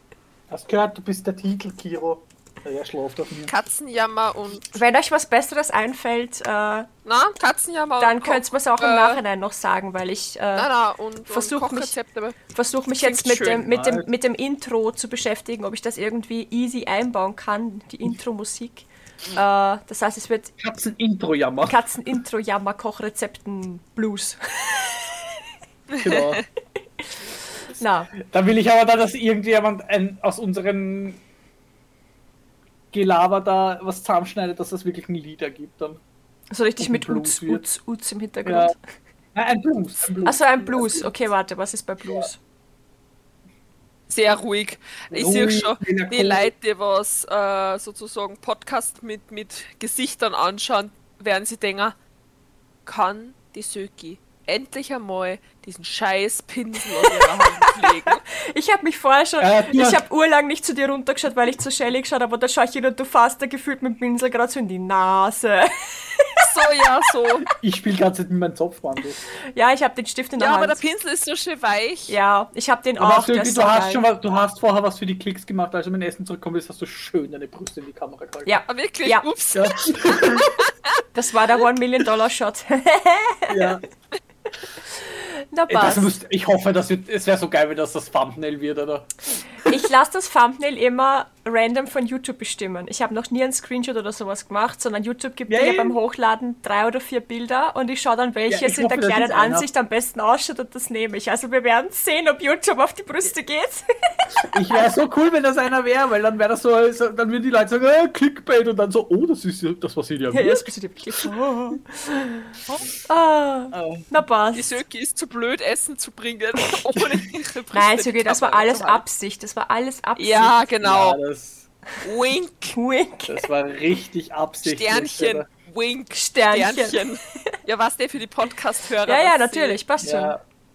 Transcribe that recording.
Hast gehört, du bist der Titel, Kiro. Er schläft auf mir. Katzenjammer und. Wenn euch was Besseres einfällt, äh, Na, Katzenjammer dann könnt ihr es auch im äh, Nachhinein noch sagen, weil ich äh, nein, und, Versuch mich- versuche mich jetzt mit dem, mit, dem, mit dem Intro zu beschäftigen, ob ich das irgendwie easy einbauen kann, die Intro-Musik. Äh, das heißt, es wird Katzen-Intro-Jammer. Katzen-Intro-Jammer-Kochrezepten-Blues. genau. Na, Da will ich aber dann, dass irgendjemand ein, aus unseren Gelaber da was zusammenschneidet, dass es wirklich ein Lied ergibt dann. so richtig mit Blues Uts. Uts, Uts im Hintergrund. Ja. Nein, ein Blues. Ein Blues. Achso, ein Blues. Okay, warte, was ist bei Blues? Sehr ruhig. Ich sehe schon, die. Leute, die was äh, sozusagen Podcast mit, mit Gesichtern anschauen, werden sie denken, kann die Söki endlich einmal diesen scheiß Pinsel aus ihrer Hand legen? Ich habe mich vorher schon, Äh, du ich hast- habe urlang nicht zu dir runtergeschaut, weil ich zu Shelly geschaut habe, aber da schaue ich hin und du fasst da gefühlt mit dem Pinsel gerade so in die Nase. so, ja, so. Ich spiele gerade mit meinem Zopfwandel. Ja, ich habe den Stift in der Ja, aber der Hand. Pinsel ist so schön weich. ja, ich habe den Aber auch, ist du, so hast geil. schon was, du hast vorher was für die Klicks gemacht, als du mein Essen zurückgekommen bist, hast du schön deine Brüste in die Kamera gehalten. Ja, wirklich? Ja. Ups. Ja. das war der One-Million-Dollar-Shot. ja. Na passt. muss, ich hoffe, das wird, es wäre so geil, wenn das das Thumbnail wird, oder? Ich lasse das Thumbnail immer random von YouTube bestimmen. Ich habe noch nie einen Screenshot oder sowas gemacht, sondern YouTube gibt Ja, dir ja beim Hochladen drei oder vier Bilder und ich schaue dann, welches Ja, in der das kleinen ist einer. Ansicht am besten ausschaut und das nehme ich. Also wir werden sehen, ob YouTube auf die Brüste geht. Ich wäre so cool, wenn das einer wäre, weil dann wäre das so, so, dann würden die Leute sagen, äh, Clickbait und dann so, oh, das ist ja das, was sie dir Ja, bist du wirklich. Oh. Ah, na Die passt. Söki ist zu blöd, Essen zu bringen, ohne ihre Brüste Nein, in die Sögi, das war alles. Absicht. Das war alles Absicht. Ja, genau. Ja, das, Wink, Wink. das war richtig absichtlich. Sternchen, Alter. Wink, Sternchen. Sternchen. Ja, was der für die Podcast-Hörer? Ja, ja, natürlich, passt schon. Ja.